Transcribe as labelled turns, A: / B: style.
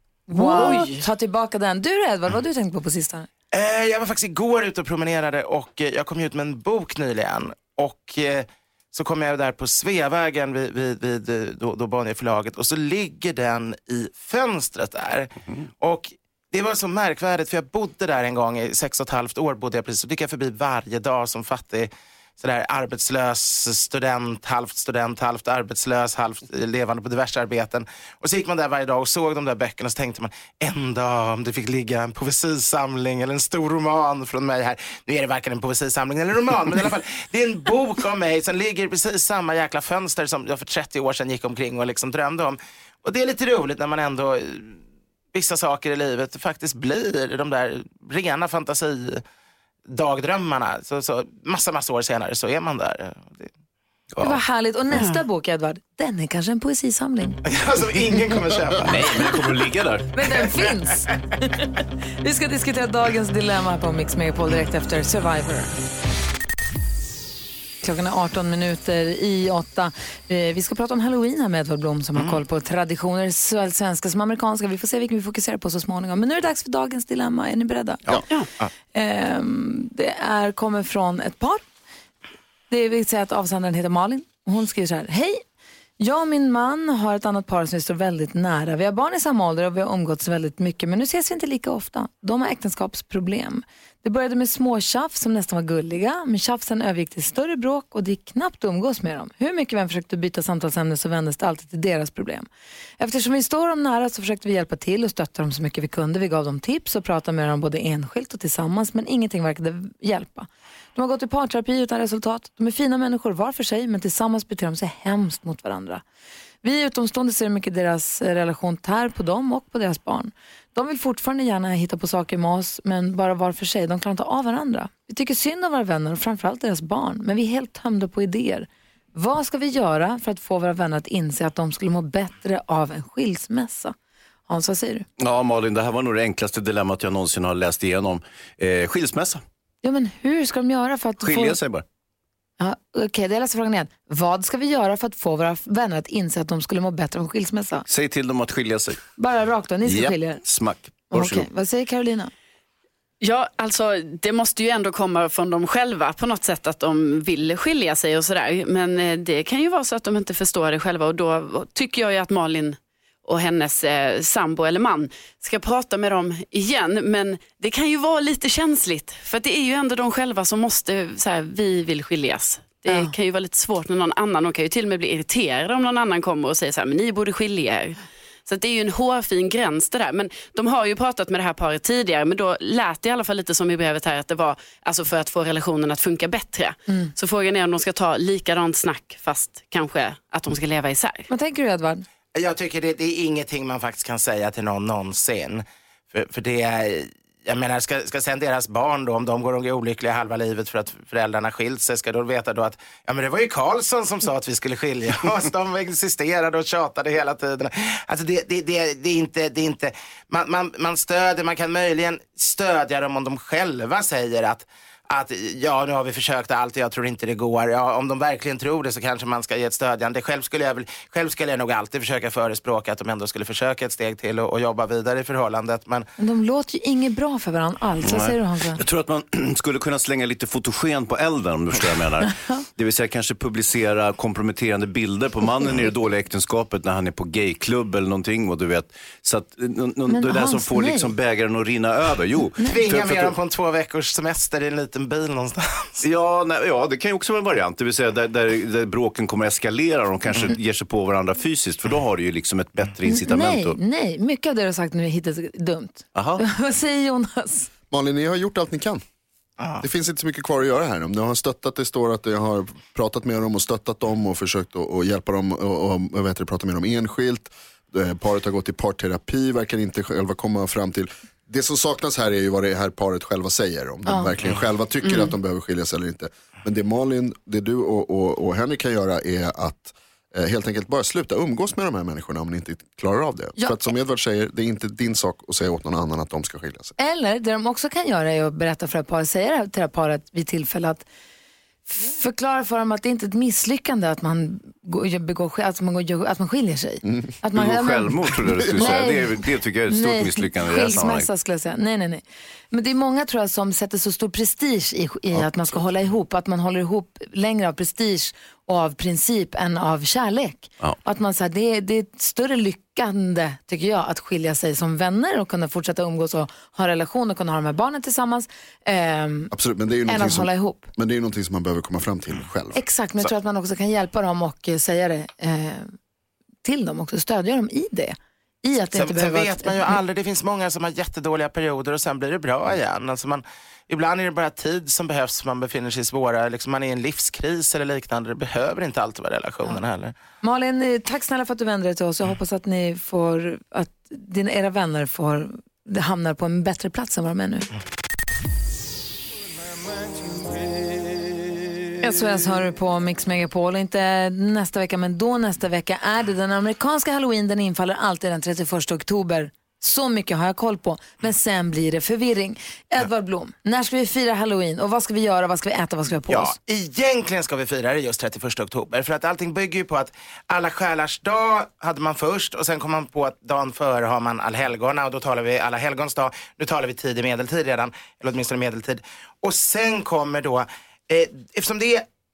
A: Wow. Ta tillbaka den. Du då, Edvard, vad har du tänkt på på sistone?
B: Eh, jag var faktiskt igår ute och promenerade och eh, jag kom ju ut med en bok nyligen. Och eh, så kom jag där på Sveavägen vid, vid, vid eh, då, då Bonnierförlaget och så ligger den i fönstret där. Och det var så märkvärdigt för jag bodde där en gång i sex och ett halvt år bodde jag precis Så gick jag förbi varje dag som fattig sådär arbetslös student, halvt student, halvt arbetslös, halvt levande på diverse arbeten. Och så gick man där varje dag och såg de där böckerna och så tänkte man en dag om det fick ligga en poesisamling eller en stor roman från mig här. Nu är det varken en poesisamling eller en roman men i alla fall det är en bok om mig som ligger i precis samma jäkla fönster som jag för 30 år sedan gick omkring och liksom drömde om. Och det är lite roligt när man ändå vissa saker i livet faktiskt blir de där rena fantasi dagdrömmarna. Så, så massa, massa år senare så är man där. Det,
A: Det var härligt. Och nästa bok, Edvard, den är kanske en poesisamling.
B: alltså ingen kommer köpa.
C: Nej, men det kommer att ligga där.
A: Men den finns. Vi ska diskutera dagens dilemma på Mix Megapol direkt efter Survivor. Klockan är 18 minuter i 8. Vi ska prata om Halloween här med Edvard Blom som har koll på traditioner, såväl svenska som amerikanska. Vi får se vilken vi fokuserar på så småningom. Men nu är det dags för dagens dilemma. Är ni beredda?
C: Ja.
A: Ehm, det är, kommer från ett par. Det vill säga att avsändaren heter Malin. Hon skriver så här. Hej! Jag och min man har ett annat par som vi står väldigt nära. Vi har barn i samma ålder och vi har umgåtts väldigt mycket men nu ses vi inte lika ofta. De har äktenskapsproblem. Det började med små tjafs som nästan var gulliga men tjafsen övergick till större bråk och det gick knappt att umgås med dem. Hur mycket vi än försökte byta samtalsämne så vändes det alltid till deras problem. Eftersom vi står dem nära så försökte vi hjälpa till och stötta dem så mycket vi kunde. Vi gav dem tips och pratade med dem både enskilt och tillsammans men ingenting verkade hjälpa. De har gått i parterapi utan resultat. De är fina människor var för sig men tillsammans beter de sig hemskt mot varandra. Vi utomstående ser hur mycket deras eh, relation tär på dem och på deras barn. De vill fortfarande gärna hitta på saker med oss men bara var för sig. De klarar inte av varandra. Vi tycker synd om våra vänner och framförallt deras barn men vi är helt tömda på idéer. Vad ska vi göra för att få våra vänner att inse att de skulle må bättre av en skilsmässa? Hans, vad säger du?
C: Ja, Malin, det här var nog det enklaste dilemmat jag någonsin har läst igenom. Eh, skilsmässa,
A: Ja, men hur ska de göra för att
C: skilja
A: få...
C: sig bara.
A: Ja, Okej, det är läser frågan igen. Vad ska vi göra för att få våra vänner att inse att de skulle må bättre av en skilsmässa?
C: Säg till dem att skilja sig.
A: Bara rakt då, ni ska
C: Japp,
A: skilja er.
C: Smack.
A: Okej,
C: Varsågod.
A: Vad säger Carolina?
D: Ja, alltså det måste ju ändå komma från dem själva på något sätt att de vill skilja sig och sådär. Men eh, det kan ju vara så att de inte förstår det själva och då tycker jag ju att Malin och hennes eh, sambo eller man ska prata med dem igen. Men det kan ju vara lite känsligt för det är ju ändå de själva som måste, så här, vi vill skiljas. Det
A: Ja.
D: kan ju vara lite svårt när någon annan, de kan ju till och med bli irriterade om någon annan kommer och säger så här, men ni borde skilja er. Så det är ju en hårfin gräns det där. Men de har ju pratat med det här paret tidigare men då lät det i alla fall lite som i brevet här att det var alltså för att få relationen att funka bättre. Så frågan är om de ska ta likadant snack fast kanske att de ska leva isär.
A: Vad tänker du Edvard?
B: Jag tycker det, det är ingenting man faktiskt kan säga till någon någonsin. För, för det är, jag menar, ska, ska sen deras barn då, om de går olyckliga halva livet för att föräldrarna skilt sig, ska de veta då att ja, men det var ju Karlsson som sa att vi skulle skilja oss. De insisterade och tjatade hela tiden. Alltså det, det, det, det är inte, det är inte man, man, man stödjer, man kan möjligen stödja dem om de själva säger att att ja, nu har vi försökt allt och jag tror inte det går. Ja, om de verkligen tror det så kanske man ska ge ett stödjande. Själv skulle jag, väl, själv skulle jag nog alltid försöka förespråka att de ändå skulle försöka ett steg till och, och jobba vidare i förhållandet. Men
A: Men de låter ju inget bra för varandra alls. Vad säger du Hansa?
C: Jag tror att man skulle kunna slänga lite fotogen på elden om du förstår vad jag menar. Det vill säga kanske publicera komprometterande bilder på mannen i det dåliga äktenskapet när han är på gayklubb eller någonting. Och du vet, så att, det är det som får liksom bägaren att rinna över. Jo,
B: tvinga
C: för- för
B: med dem på en två veckors semester i en liten bil någonstans.
C: Ja, nej, ja, det kan ju också vara en variant. Det vill säga där, där, där bråken kommer att eskalera och de kanske ger sig på varandra fysiskt. För då har du ju liksom ett bättre incitament.
A: Nej, nej, mycket av det du har sagt nu hittills är dumt.
C: Aha.
A: Vad säger Jonas?
E: Malin, ni har gjort allt ni kan. Det finns inte så mycket kvar att göra här. Om ni har stöttat, det står att jag har pratat med dem och stöttat dem och försökt att, hjälpa dem och, och, och vet du, prata med dem enskilt. Eh, Paret har gått i parterapi, verkar inte själva komma fram till. Det som saknas här är ju vad det här paret själva säger. Om de verkligen själva tycker att de behöver skiljas eller inte. Men det Malin, det du och, och, och Henrik kan göra är att eh, helt enkelt bara sluta umgås med de här människorna om ni inte klarar av det.
A: Ja.
E: För att som Edvard säger, det är inte din sak att säga åt någon annan att de ska skilja sig.
A: Eller det de också kan göra är att berätta för ett par, säga det här till det här paret vid tillfälle att förklara för dem att det inte är ett misslyckande att man, går, begår, att man, går, att man skiljer sig. Att man,
C: Begå
A: ja, men-
C: självmord trodde du skulle säga. Det, är, det tycker jag är ett stort
A: Nej,
C: misslyckande i det här sammanhanget.
A: Skilsmässa skulle jag säga. Nej, nej, nej. Men det är många tror jag som sätter så stor prestige i, i att man ska hålla ihop. Att man håller ihop längre av prestige av princip än av kärlek.
C: Ja.
A: Att man, så här, det, är, det är ett större lyckande tycker jag att skilja sig som vänner och kunna fortsätta umgås och ha en relation och kunna ha de här barnen tillsammans. Ehm,
E: Absolut, men det är ju
A: än att
E: som,
A: hålla ihop.
E: men det är ju någonting som man behöver komma fram till själv.
A: Exakt, men jag tror att man också kan hjälpa dem och eh, säga det eh, till dem också, stödja dem i det. I att det inte
B: Sen, sen
A: behöver vara
B: vet man ju aldrig, det finns många som har jättedåliga perioder och sen blir det bra igen. Alltså man, ibland är det bara tid som behövs, man befinner sig i svåra, liksom man är i en livskris eller liknande. Det behöver inte alltid vara relationen heller.
A: Malin, eh, tack snälla för att du vände dig till oss. Jag hoppas att ni får, att dina, era vänner får, hamnar på en bättre plats än vad de är nu. SOS hör du på Mix Megapol. Inte nästa vecka, men då nästa vecka är det den amerikanska halloween. Den infaller alltid den 31 oktober. Så mycket har jag koll på. Men sen blir det förvirring. Edvard Blom, när ska vi fira halloween och vad ska vi göra, vad ska vi äta, vad ska vi ha på
B: Ja,
A: oss?
B: egentligen ska vi fira det just 31 oktober. För att allting bygger ju på att alla själars dag hade man först och sen kom man på att dagen före har man allhelgona och då talar vi alla helgons dag. Nu talar vi tidig medeltid redan, eller åtminstone medeltid. Och sen kommer då, eh, eftersom det är